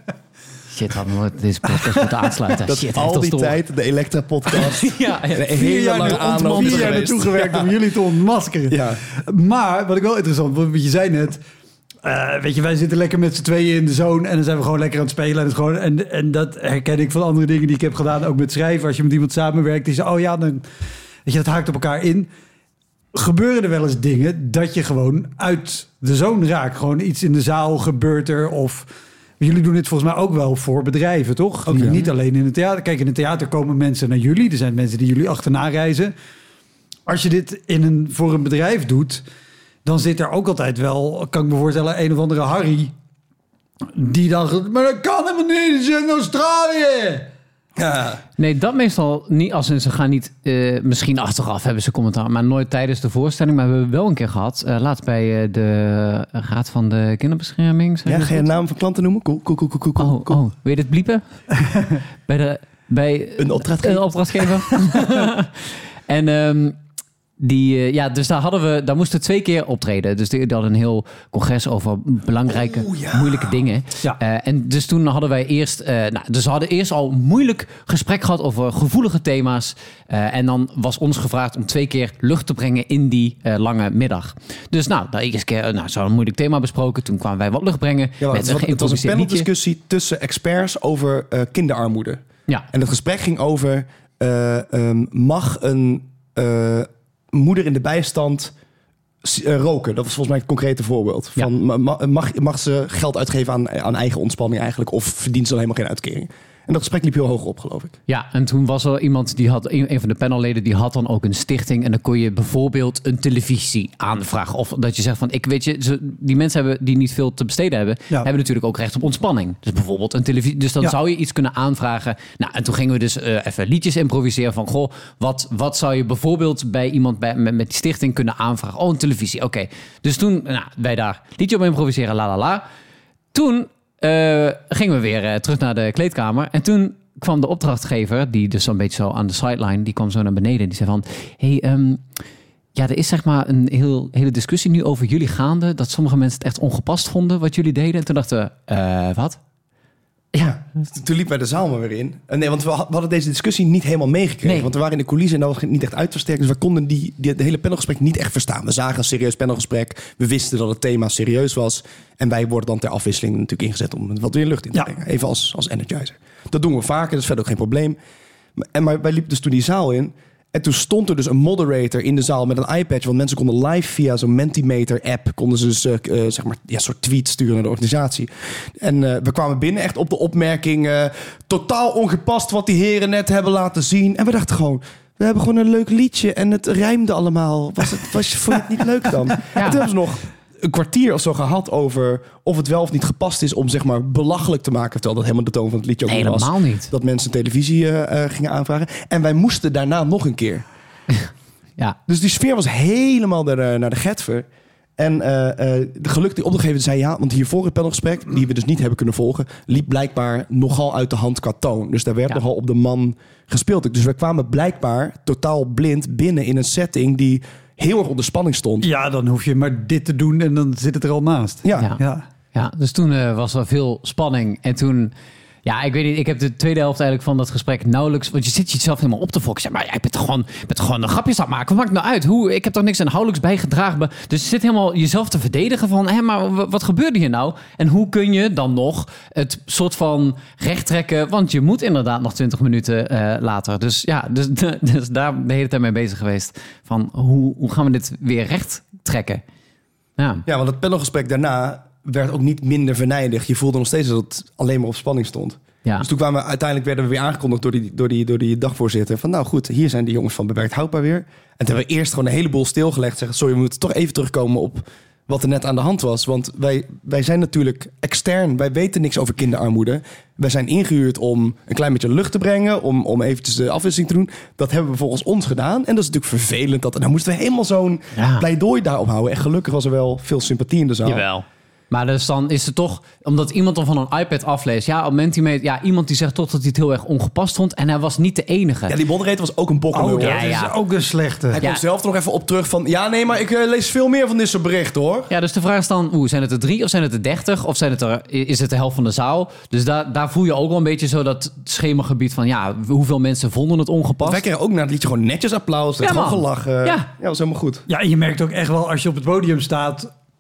Shit, hadden we deze podcast moeten aansluiten. Dat Shit, al die door. tijd, de Elektra-podcast. Ja, ja. Vier jaar, lange na- aanloop vier jaar naartoe gewerkt om jullie te ontmaskeren. Ja. Maar wat ik wel interessant vond, je zei net... eh, weet je, wij zitten lekker met z'n tweeën in de zone en dan zijn we gewoon lekker aan het spelen. En, het gewoon, en, en dat herken ik van andere dingen die ik heb gedaan, ook met schrijven. Als je met iemand samenwerkt, die zegt, oh ja, dan, weet je, dat haakt op elkaar in. Gebeuren er wel eens dingen dat je gewoon uit de zone raakt? Gewoon iets in de zaal gebeurt er of... Jullie doen dit volgens mij ook wel voor bedrijven, toch? Ook, ja. Niet alleen in het theater. Kijk, in het theater komen mensen naar jullie. Er zijn mensen die jullie achterna reizen. Als je dit in een, voor een bedrijf doet, dan zit er ook altijd wel, kan ik me voorstellen, een of andere Harry. Die dan, maar dat kan helemaal niet, in Australië. Ja. Nee, dat meestal niet. Als in ze gaan niet, eh, misschien achteraf hebben ze commentaar, maar nooit tijdens de voorstelling. Maar we hebben wel een keer gehad, eh, laatst bij eh, de Raad van de Kinderbescherming. Ja, je ga je dat? naam van klanten noemen? Cool, cool, cool, cool, cool. Oh, cool. oh, wil je dit bliepen? bij de, bij Een opdrachtgever. Een opdrachtgever. en ehm, die, eh, ja, dus daar hadden we, daar moesten we twee keer optreden. Dus die, die hadden een heel congres over belangrijke, ja. moeilijke dingen. Ja. Eh, en dus toen hadden wij eerst, eh, nou, dus we hadden eerst al een moeilijk gesprek gehad over gevoelige thema's. Eh, en dan was ons gevraagd om twee keer lucht te brengen in die eh, lange middag. Dus nou, de eerste keer, nou, zo een moeilijk thema besproken. Toen kwamen wij wat lucht brengen Ja, met het, was, een het was een geïmproviseerd liedje. paneldiscussie tussen experts over eh, kinderarmoede. Ja. En het gesprek ging over... eh, ehm, mag een eh, moeder in de bijstand eh, roken? Dat was volgens mij het concrete voorbeeld. Van, ma- ma- mag, mag ze geld uitgeven aan, aan eigen ontspanning eigenlijk? Of verdient ze dan helemaal geen uitkering? En dat gesprek liep heel hoog op, geloof ik. Ja, en toen was er iemand die had, een van de panelleden, die had dan ook een stichting. En dan kon je bijvoorbeeld een televisie aanvragen. Of dat je zegt van, ik weet je, die mensen hebben die niet veel te besteden hebben, Ja. hebben natuurlijk ook recht op ontspanning. Dus bijvoorbeeld een televisie. Dus dan Ja. zou je iets kunnen aanvragen. Nou, en toen gingen we dus eh, even liedjes improviseren van, goh, wat, wat zou je bijvoorbeeld bij iemand bij, met, met die stichting kunnen aanvragen? Oh, een televisie, oké. Dus toen, nou, wij daar liedje op improviseren, la la la. Toen gingen we weer eh, terug naar de kleedkamer. En toen kwam de opdrachtgever, die dus zo'n beetje zo aan de sideline, die kwam zo naar beneden. En die zei van, hey, ehm, ja, er is zeg maar een heel, hele discussie nu over jullie gaande. Dat sommige mensen het echt ongepast vonden wat jullie deden. En toen dachten we, eh, wat? Ja, Toen liep wij de zaal maar weer in. Nee, want we had- we hadden deze discussie niet helemaal meegekregen. Nee. Want we waren in de coulissen en dat was niet echt uitversterkt. Dus we konden die, die, de hele panelgesprek niet echt verstaan. We zagen een serieus panelgesprek. We wisten dat het thema serieus was. En wij worden dan ter afwisseling natuurlijk ingezet om wat weer lucht in te Ja. brengen. Even als, als energizer. Dat doen we vaker, dat is verder ook geen probleem. En maar wij liepen dus toen die zaal in. En toen stond er dus een moderator in de zaal met een iPad. Want mensen konden live via zo'n Mentimeter-app... konden ze dus, eh, eh, zeg maar, ja, soort tweets sturen naar de organisatie. En eh, we kwamen binnen echt op de opmerking... totaal ongepast wat die heren net hebben laten zien. En we dachten gewoon... We hebben gewoon een leuk liedje en het rijmde allemaal. Was het, was, vond je het niet leuk dan? En toen hebben ze nog een kwartier of zo gehad over of het wel of niet gepast is om zeg maar belachelijk te maken. Terwijl dat helemaal de toon van het liedje ook niet was helemaal niet. dat mensen televisie eh, eh, gingen aanvragen. En wij moesten daarna nog een keer. Ja, Dus die sfeer was helemaal naar de, naar de getver. En eh, eh, de geluk die opdrachtgever zei ja, want hiervoor het panelgesprek, die we dus niet hebben kunnen volgen, liep blijkbaar nogal uit de hand qua toon. Dus daar werd Ja. nogal op de man gespeeld. Dus we kwamen blijkbaar totaal blind binnen in een setting die heel erg onder spanning stond. Ja, dan hoef je maar dit te doen en dan zit het er al naast. Ja, Ja. Ja. Ja, dus toen eh, was er veel spanning. En toen, ja, ik weet niet, ik heb de tweede helft eigenlijk van dat gesprek nauwelijks... Want je zit jezelf helemaal op te fokken. Maar jij bent gewoon, bent gewoon een grapjes aan het maken? Wat maakt nou uit? Hoe, ik heb toch niks inhoudelijks bijgedragen. Dus je zit helemaal jezelf te verdedigen van... Hé, maar wat gebeurde hier nou? En hoe kun je dan nog het soort van recht trekken? Want je moet inderdaad nog 20 minuten eh, later. Dus ja, dus, dus daar de hele tijd mee bezig geweest. Van hoe, hoe gaan we dit weer recht trekken? Ja. Ja, want het panelgesprek daarna werd ook niet minder venijnig. Je voelde nog steeds dat het alleen maar op spanning stond. Ja. Dus toen kwamen we, uiteindelijk werden we weer aangekondigd door die, door, die, door die dagvoorzitter. Van nou goed, hier zijn die jongens van Bewerkt Houdbaar weer. En toen hebben we eerst gewoon een heleboel stilgelegd. Zeggen, sorry, we moeten toch even terugkomen op wat er net aan de hand was. Want wij, wij zijn natuurlijk extern. Wij weten niks over kinderarmoede. Wij zijn ingehuurd om een klein beetje lucht te brengen. Om, om eventjes de afwisseling te doen. Dat hebben we volgens ons gedaan. En dat is natuurlijk vervelend. Dat, nou moesten we helemaal zo'n Ja. pleidooi daarop houden. En gelukkig was er wel veel sympathie in de zaal. Jawel. Maar dus dan is het toch, omdat iemand dan van een iPad afleest. Ja, op Mentimeter, ja, iemand die zegt toch dat hij het heel erg ongepast vond. En hij was niet de enige. Ja, die moderator was ook een bokkenlul. Oh, dat Ja, ja. is ook een slechte. Hij Ja. komt zelf er nog even op terug van... Ja, nee, maar ik eh, lees veel meer van dit soort berichten, hoor. Ja, dus de vraag is dan, oeh, zijn het er drie of zijn het er dertig? Of zijn het er, is het de helft van de zaal? Dus daar, daar voel je ook wel een beetje zo dat schemagebied van, ja, hoeveel mensen vonden het ongepast? Wij kregen ook na het liedje gewoon netjes applaus. Ja, gewoon gelachen. Ja. ja, dat was helemaal goed. Ja, en je merkt ook echt wel als je op het podium staat...